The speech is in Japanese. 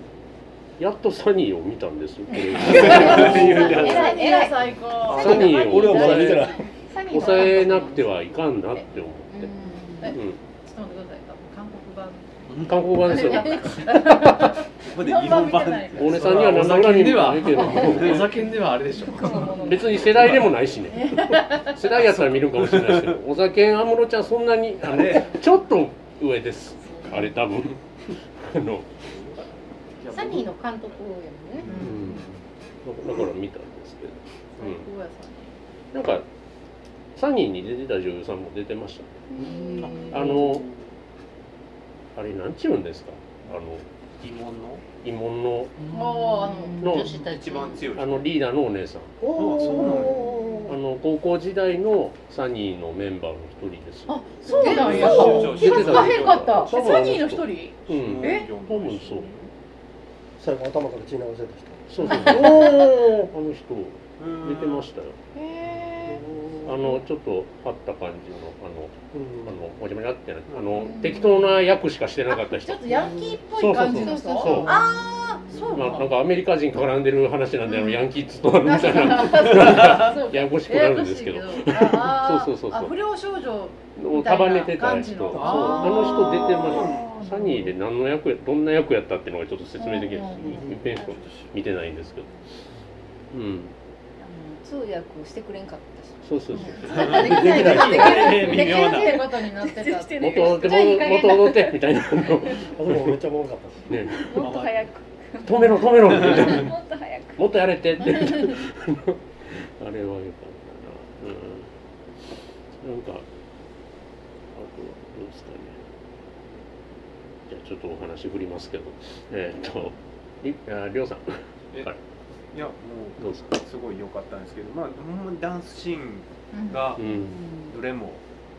やっとサニーを見たんですよ。こ れ偉い偉い最高サニーを俺はまだ見てない抑えなくてはいかんなって思って。うちょっと待ってください韓国版ん。韓国版ですよ。ここで日本版大根さんには何ら恨みもないけど。お酒ではあれでしょ過去のもの別に世代でもないしね 世代やったら見るかもしれないですけど小酒安室ちゃんそんなにあのねちょっと上ですあれ多分あの、サニーの監督やもんね。うん、だから見たんですけど、最高やさうん、なんかサニーに出てた女優さんも出てましたねあのあれなんちゅうんですかあの疑問の慰問のもうあの女子たち一番強いあのリーダーのお姉さんおあーの高校時代のサニーのメンバーの一人ですあ、そうなんや。そう気がつかへんかった。そうサニーの一人うんえ多分そう最後頭から血流せた人そうそうそうおあの人出てましたよへあのちょっとあった感じのあのあのもじゃもじゃってなあのうん適当な役しかしてなかったち人ょっとヤンキーっぽい感じの人そうそうそうあーそうななんか。かアメリカ人絡んでる話なんで、あうのんヤンキーっつとあるみたいなあそうややこしくな ややるこんでしすいけけどどあーそうそうそうそうあ不良少女みたいな束ねてた感人じそうのああーの人出てましたサニーで何の役やどんな役やったっていうのがちょっと説明できないうんです一遍しか見てないんですけどうんあの通訳してくれんかったしそうそうそうできないできないでき微妙なないってことになってたして元踊ってじゃあいい加減元だ踊ってみたいなあのあでもめっちゃおもろかったですねもっと早く止めろ止めろみたいなもっと早くもっとやれ てって言ってあれはよかったなうんなんかあとはどうですかねじゃあちょっとお話振りますけどえーっとりありょうさんいやもどうですかうすごい良かったんですけどまあほんまにダンスシーンがうんどれも